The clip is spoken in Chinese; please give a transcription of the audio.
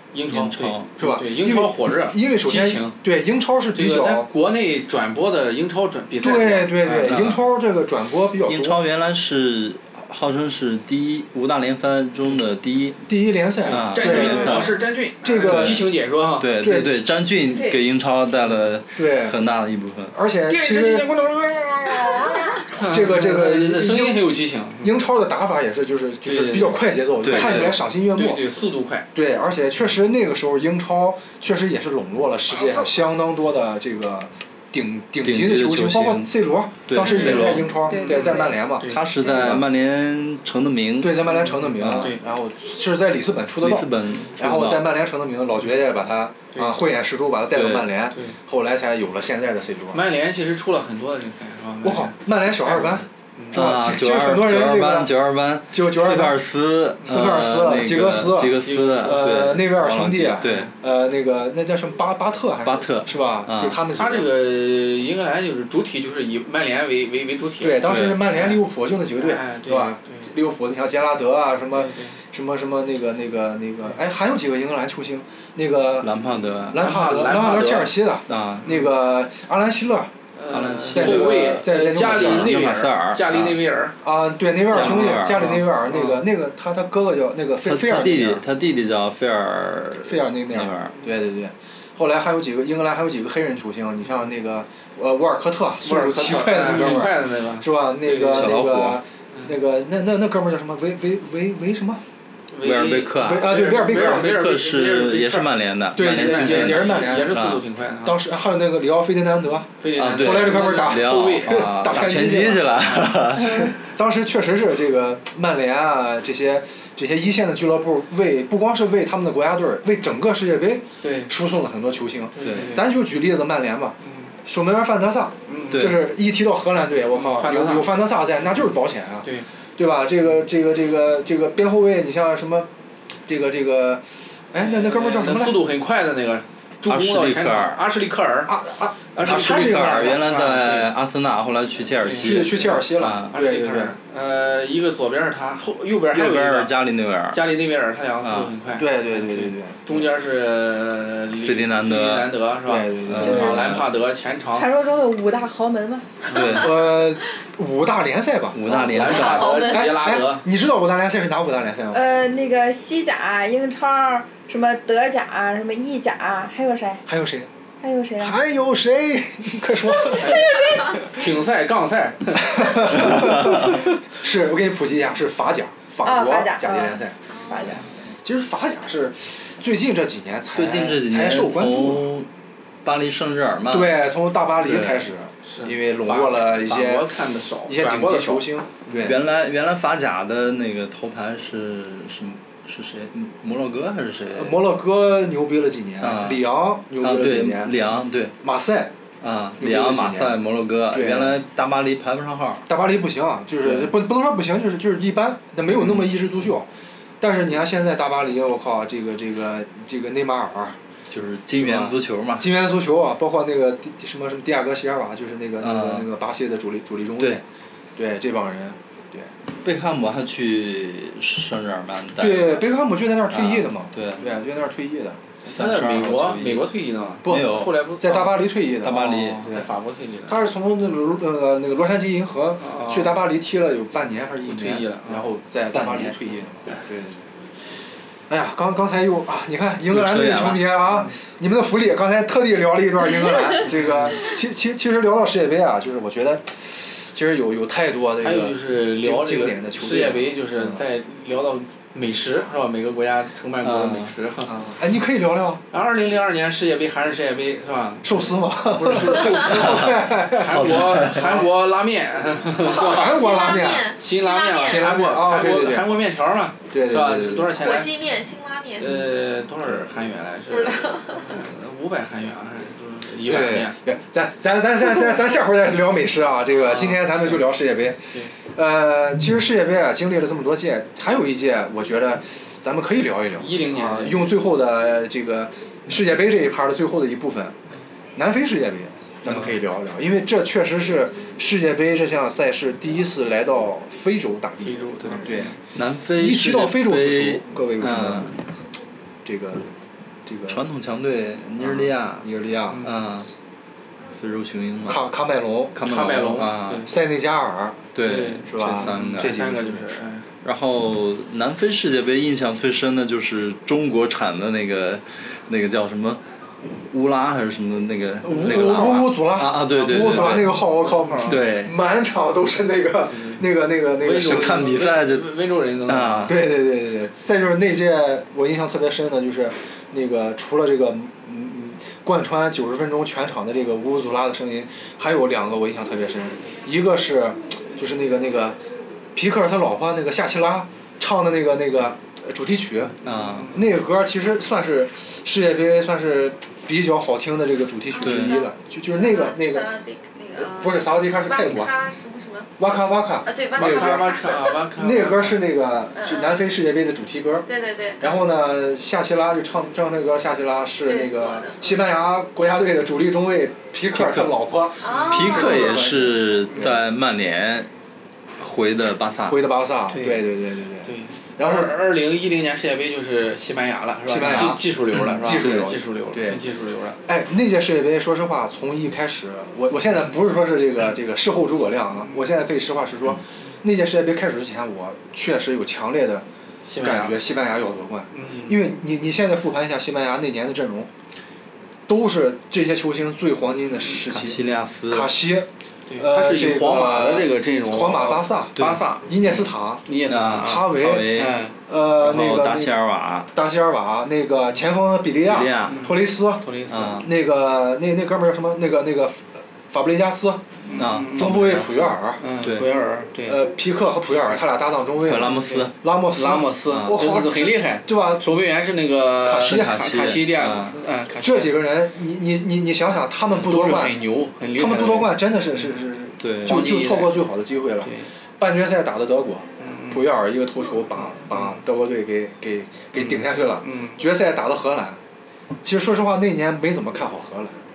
英超英超对是吧对，英超火热，因为首激先情对英超是这比个咱较，国内转播的英超转比赛对多，对对嗯英超这个转播比较英多，超原来是号称是第一五大联赛中的第一，第一联赛啊，詹对俊，老是詹俊，这个激情解说啊，对对对对，詹俊给英超带了对，很大的一部分。而且对，其这这实这这个这个声音英很有激情，英超的打法也是就是就是对比较快节奏，对看起来赏心悦目。对对，速度快，对，而且确实那个时候英超确实也是笼络了世界啊上相当多的这个顶顶顶级的级球的球星，包括星 C 罗，对当时也在 C 罗英超，对对，对在对曼联嘛，对他是在曼联成的名，对，在曼联成的名嗯，对然后是在里斯本出的里道斯，本出然后道在曼联成的名，老爵爷把他对啊慧眼识珠，把他带到对曼联对，后来才有了现在的 C 罗。曼联其实出了很多的人才，是吧？曼联我靠，曼联小二班，嗯是吧啊，其九实二很多九人二这班个九二班，就斯92科班尔斯，斯科尔斯呃那个吉格斯吉格吉格斯，斯啊呃对，内维尔兄弟忘了记对，呃，那个那叫什么巴巴特还是巴特是吧？啊就他们几他这个英格兰就是主体就是以曼联为为为主体，对，当时对曼联、利物浦就那几个队，哎是吧？利对物浦，你像杰拉德啊，什么对对什么什么那个那个那个，哎，还有几个英格兰球星，那个兰帕德兰帕德，兰兰帕帕德德切尔西的，啊，那个阿兰希勒阿呃兰西，在这个后卫在在加里内纽维马塞尔尔，加里内维尔，啊，对，内维尔兄弟加里内加里内维，尔维尔啊那个那个他他哥哥叫那个他菲菲尔他那弟边弟儿他弟弟叫菲尔菲尔那边那边儿儿，对对对。后来还有几个英格兰还有几个黑人球星，你像那个呃沃尔科特，速沃尔度科奇特，快的那哥很们儿，快的那个是吧？那个对小那老虎个那个那那那哥们儿叫什么？维维维维什么？威尔贝克，维啊对维尔贝克，维尔贝克克是也是曼联的，对曼联也也青训也是的曼联也是是速吧度挺快的啊。当时还有那个里奥费迪南德，费迪南啊对后后来来这这哥哥们们儿儿打打里后奥卫，啊， 打打拳拳击击去了，当时确实是这个曼联啊，这些这些一线的俱乐部为不光是为他们的国家队儿，为整个世界杯 对，输送了很多球星。对对咱就举例子曼联吧，守门员范德萨，嗯对就是一提到荷兰队，我靠，范德有萨有范德萨在，那就是保险啊，对，对吧？这个这个这个这个边后卫，你像什么，这个这个，哎，那那哥们儿叫什么来那呃速？度很快的那个，助攻到前场，阿什利科尔，啊啊，阿 什他利施是利一个克尔人原来在对阿森纳，后来去切尔去西，去切尔西了啊，阿什对利对科对尔，呃，一个左边是他，后右边还有右一边个儿加里内维尔，加里内维尔，他两个速度很快，啊对对对对对，中间是里费迪南德费迪南德是吧？对对对中场兰帕德，前场传说中的五大豪门嘛，对，呃，五大联赛吧，五大联兰赛帕豪德、门杰拉哎德哎，你知道五大联赛是哪五大联赛吗？呃，那个西甲、英超、什么德甲、什么意甲，还有谁？还有谁？还有谁啊？还有谁？ 快说！哎 挺赛、杠赛， 是我给你普及一下，是法甲，法啊国法甲嗯甲级联赛。法甲。其实法甲是最近这几年才最近这几才哎年受关注的。从巴黎圣日耳曼对，从大巴黎对开始，是 因为笼络了一法国些看的少，一些转顶播级的少球。星。对，原来原来法甲的那个头牌是什么？是谁？嗯摩洛哥还是谁？摩洛哥牛逼了几年啊，里昂牛逼呃啊，了对几，年，里昂对马赛、啊，牛里逼了昂、几马年赛、摩洛哥，对原来大巴黎排不上号。大巴黎不行，啊就是对嗯不不能说不行，就是就是一般，那没有那么一枝独秀。但是你看现在大巴黎，我靠，这个这个这个内马尔，就是金元足球嘛，金元足球啊，包括那个迪什么什么迪亚哥席尔瓦，就是那个那个啊那个巴西的主力主力中卫对，对这帮人，对贝克汉姆还去圣日耳曼待，对，贝克汉姆就在那儿退役的嘛啊，对对，就在那儿退役的，他三在十美国，二美国退役的嘛，不没有后来不在大巴黎退役的，啊大巴黎哦在法国退役的，他是从那个那个那个洛杉矶银河哦去大巴黎踢了有半年还是一退年役了啊，嗯然后在大巴黎半年退役的嘛，对对对。哎呀，刚刚才又啊，你看英格兰队的球迷啊，你们的福利，刚才特地聊了一段英格兰。这个其其其实聊到世界杯啊，就是我觉得其实有有太多这个还有就是聊经这经个典的球世队啊界了杯，就是在聊到美食是吧？每个国家承办国的美食。啊，哎，你可以聊聊二零零二年世界杯韩式世界杯是吧？寿司吗？不是韩国韩国拉 面，韩国拉面，哦面，辛拉面嘛，辛拉韩国面啊韩对对国对韩国面条嘛，对对是吧？对是对多对少钱火来？鸡面、辛拉面，呃，多少韩元来？不知是道五百韩元啊还是一对百对韩对元？对，咱咱咱咱咱咱下回再聊美食啊，这个啊今天咱们就聊世界杯。对，呃，其实世界杯啊，经历了这么多届，还有一届，我觉得咱们可以聊一聊。 10年啊世界杯用最后的这个世界杯这一趴的最后的一部分，南非世界杯，咱们可嗯以聊一聊，因为这确实是世界杯这项赛事第一次来到非洲大非地。洲对吧？对，南非一提到世界非洲足球杯，各位有什么嗯，这个这个传统强队尼日利亚，尼日利亚、嗯啊，非洲雄鹰嘛，喀喀麦隆、喀麦隆啊，塞内加尔，对，是吧这三个，这三个就是，哎然后南非世界杯印象最深的就是中国产的那个，那个叫什么乌拉还是什么那个乌那个拉嗯乌乌祖拉啊啊对对对乌祖拉那对，个号，我靠，对嗯满场都是那个那个那个那个温什州么。看比赛就哎温温州人都能啊对对对对对，再就是那届我印象特别深的就是那个除了这个嗯嗯贯穿九十分钟全场的这个乌祖拉的声音，还有两个我印象特别深，一个是就是那个那个皮克尔他老婆那个夏奇拉唱的那个那个呃主题曲，啊，那个歌其实算是世界杯算是比较好听的这个主题曲之一了，就就是那个那个呃那个不是萨瓦迪卡是泰国瓦，卡什么什么哇咔哇咔啊？，啊对，瓦那个卡卡瓦瓦卡卡，瓦卡，那个歌是那个嗯是南非世界杯的主题歌。对对对，然后呢，夏奇拉就唱唱这歌，夏奇拉是那个西班牙国家队的主力中卫皮克尔他老婆哦皮克也是在曼联回的巴萨，回的巴萨，对对对对对对。对。然后二零一零年世界杯就是西班牙了，是吧？西班牙技技术流了，是吧？技术流技术流，对纯技术流了。哎，那届世界杯，说实话，从一开始，我我现在不是说是这个这个事后诸葛亮啊，我现在可以实话实嗯说，那届世界杯开始之前，我确实有强烈的西班感牙觉，西班牙要夺冠，嗯，因为你你现在复盘一下西班牙那年的阵容，都是这些球星最黄金的时卡西期，利亚斯，卡西，对，呃他是以皇马的这个阵容，啊皇马、巴萨、对巴萨、伊涅斯塔、你也啊哈维哈维，哎，呃然那后个达西尔瓦，达希尔瓦，啊那个前锋比利亚、比利亚托雷斯，托雷斯，啊那个那那哥们儿叫什么？那个那个法布雷加斯，啊，中后卫普约尔。嗯，对维尔，对，呃，皮克和普约尔他俩搭档中卫和嘛，拉莫斯，拉莫斯，拉莫斯，啊我靠这个很厉害。对吧？守门员是那呃个卡西卡西卡西利亚啊斯，嗯，卡西这几个人，你你你你想想，他们不都夺是冠，很牛，很厉害。他们不夺，冠真的是是是是，对就黄金就一代错过最好的机会了。对，半决赛打的德国，嗯普约尔一个头球把把德国队给给给顶下去了。嗯，决赛打的荷兰，其实说实话，那年没怎么看好荷兰。